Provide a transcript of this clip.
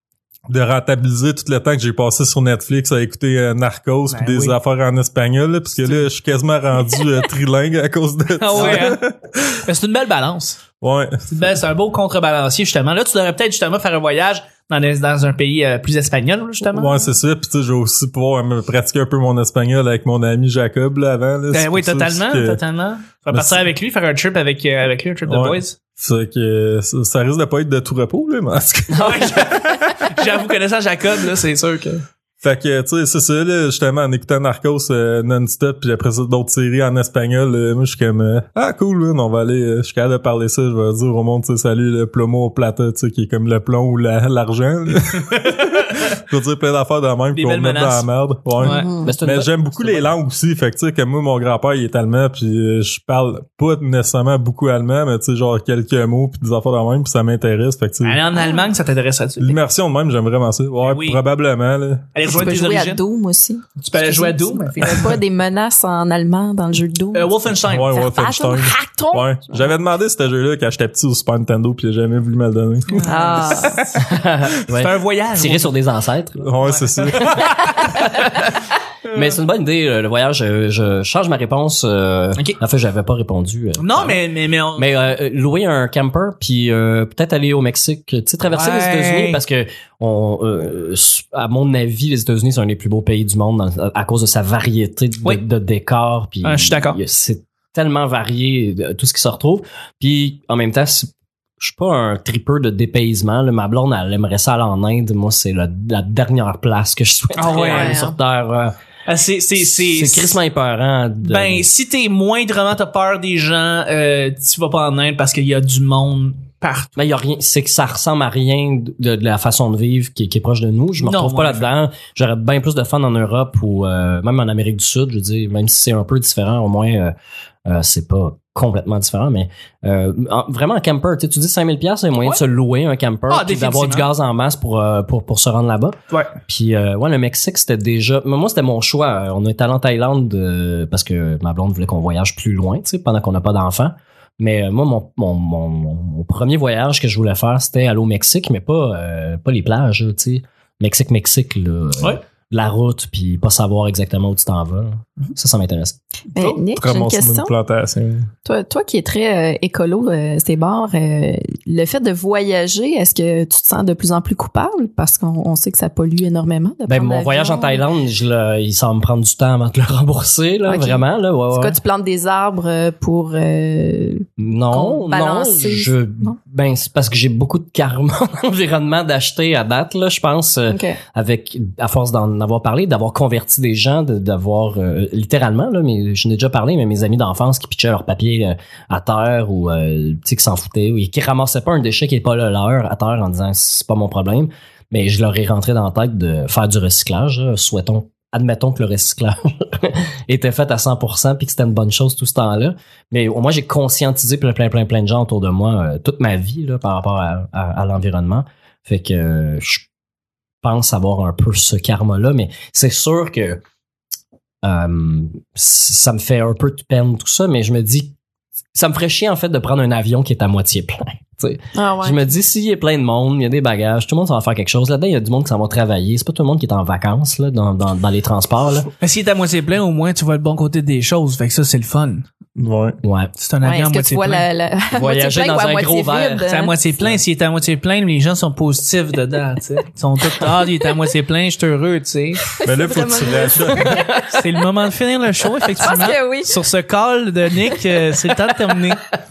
de rentabiliser tout le temps que j'ai passé sur Netflix à écouter euh, Narcos Ben puis des oui. affaires en espagnol là, parce que là je suis quasiment rendu euh, trilingue à cause de ça. hein? Ah ouais, hein? Mais c'est une belle balance. Ouais. Ben, c'est un beau contrebalancier, justement. Là, tu devrais peut-être justement faire un voyage dans, des- dans un pays euh, plus espagnol, là, justement. Ouais, c'est ça. Puis tu sais, je vais aussi pouvoir euh, me pratiquer un peu mon espagnol avec mon ami Jacob là avant. Là. C'est Ben oui, pour ça totalement, aussi que- totalement. Tu vas Mais partir c'est- avec lui, faire un trip avec, euh, avec lui, un trip de Ouais. boys. c'est que ça, ça risque de pas être de tout repos là, mais en tout cas. Ouais, je- J'avoue, connaissant Jacob, là, c'est sûr que. Fait que tu sais, c'est ça là, justement en écoutant Narcos euh, non-stop, puis après ça d'autres séries en espagnol, euh, moi je suis comme euh, ah cool, man, on va aller, euh, je suis capable de parler ça, je vais dire au monde, tu sais, salut le plomo au plata, tu sais, qui est comme le plomb ou la- l'argent. là. je veux dire plein d'affaires de la même Des pour belles mettre dans la menaces. merde. Ouais. Ouais. Hmm. Mais c'est une Mais bonne- j'aime beaucoup les langues aussi. Fait que, tu sais, comme moi, mon grand-père, il est allemand, puis euh, je parle pas nécessairement beaucoup allemand, mais tu sais, genre quelques mots, puis des affaires de même, puis ça m'intéresse. Fait que, tu sais, Aller en Allemagne, ça t'intéresse à tu l'immersion de même, j'aime vraiment ça. Ouais, Ah Ben oui. probablement, là. Aller Tu rejoindre peux tes jouer à origines. Doom aussi. Tu peux aller jouer à Doom. Il n'y a pas des menaces en allemand dans le jeu de Doom. Euh, Wolfenstein. Ouais, Raton, Wolfenstein. raton. Ouais. J'avais demandé ce jeu-là quand j'étais petit au Super Nintendo, puis j'ai jamais voulu me le donner. Ah, Ouais. C'est un voyage. Tirer sur des ancêtres. là. Ouais, c'est ça. Mais c'est une bonne idée, euh, le voyage. euh, Je, change ma réponse. euh, Ok. En fait, j'avais pas répondu. euh. Non, mais, mais, mais, on- Mais euh, euh, louer un camper puis euh, peut-être aller au Mexique, tu sais traverser Ouais. les États-Unis parce que on euh, s- à mon avis les États-Unis sont un des plus beaux pays du monde dans- à cause de sa variété de, Oui. de décors puis Ah, je suis d'accord. il y a- C'est tellement varié euh, tout ce qui se retrouve puis en même temps c'est- je suis pas un tripeur de dépaysement. là. Ma blonde, elle aimerait ça aller en Inde. Moi, c'est la, la dernière place que je souhaiterais Ah ouais, aller hein. sur Terre. euh, Ah, c'est, c'est, c'est, C'est crissement épeurant. de- Ben, si t'es moindrement t'as peur des gens, euh, tu vas pas en Inde parce qu'il y a du monde partout. Mais il y a rien, c'est que ça ressemble à rien de, de la façon de vivre qui, est- qui est proche de nous. Je me Non, retrouve pas ouais. là-dedans. J'aurais bien plus de fun en Europe ou euh, même en Amérique du Sud. Je veux dire, même si c'est un peu différent, au moins euh, euh, c'est pas complètement différent. Mais euh, en- vraiment un camper, tu sais, tu dis 5000 pièces, c'est moyen Ouais. de se louer un camper, Ah, puis d'avoir du définitivement. gaz en masse pour euh, pour pour se rendre là-bas. Ouais. Puis euh, ouais, le Mexique c'était déjà. mais Moi c'était mon choix. Euh, On est allé en Thaïlande euh, parce que ma blonde voulait qu'on voyage plus loin, tu sais, pendant qu'on n'a pas d'enfants. Mais euh, moi mon, mon, mon, mon- mon premier voyage que je voulais faire c'était aller au Mexique, mais pas euh, pas les plages, tu sais. Mexique Mexique là. Ouais. Euh, La route, puis pas savoir exactement où tu t'en vas. Mm-hmm. Ça, ça m'intéresse. Ben, Nick, j'ai une Ramasser question. une plantation. Toi, toi qui es très euh, écolo, euh, c'est barre, euh, le fait de voyager, est-ce que tu te sens de plus en plus coupable parce qu'on on sait que ça pollue énormément? Ben, de prendre mon l'avion? voyage en Thaïlande, je le- il semble me prendre du temps avant de le rembourser, là, Ok. vraiment. Là, ouais, C'est ouais. quoi, tu plantes des arbres euh, pour... euh, Non, qu'on non, balance, je, non? ben c'est parce que j'ai beaucoup de karma dans l'environnement d'acheter à date là, je pense euh, OK. avec à force d'en avoir parlé, d'avoir converti des gens, de- d'avoir euh, littéralement là, mais je n'ai déjà parlé, mais mes amis d'enfance qui pitchaient leur papier euh, à terre ou euh, tu sais, qui s'en foutaient ou qui ramassaient pas un déchet qui est pas le leur à terre en disant c'est pas mon problème, mais je leur ai rentré dans la tête de faire du recyclage, là. souhaitons admettons que le recyclage était fait à 100% puis que c'était une bonne chose tout ce temps-là. Mais au moins, j'ai conscientisé plein, plein, plein, plein de gens autour de moi euh, toute ma vie là, par rapport à, à- à l'environnement. Fait que euh, je pense avoir un peu ce karma-là, mais c'est sûr que euh, c- ça me fait un peu de peine tout ça, mais je me dis, ça me ferait chier en fait de prendre un avion qui est à moitié plein. tu sais. Ah ouais. Je me dis, s'il y a plein de monde, il y a des bagages, tout le monde s'en va faire quelque chose. Là-dedans, il y a du monde qui s'en va travailler. C'est pas tout le monde qui est en vacances là, dans, dans, dans les transports. Là. Mais s'il est à moitié plein, au moins, tu vois le bon côté des choses. Fait que ça, c'est le fun. Ouais. Ouais. C'est un Ouais, avion à est-ce que tu moitié vois plein. la, la à Voyager moitié plein dans ou à un moitié gros verre. vide, C'est hein? à moitié plein. S'il est à moitié plein, les gens sont positifs dedans, tu sais. Ils sont tous, ah, il est à moitié plein, je suis heureux, tu sais. Mais là, faut que tu l'achètes. C'est le moment de finir le show, Je pense effectivement. Ah que oui. Sur ce call de Nick, euh, c'est le temps de terminer.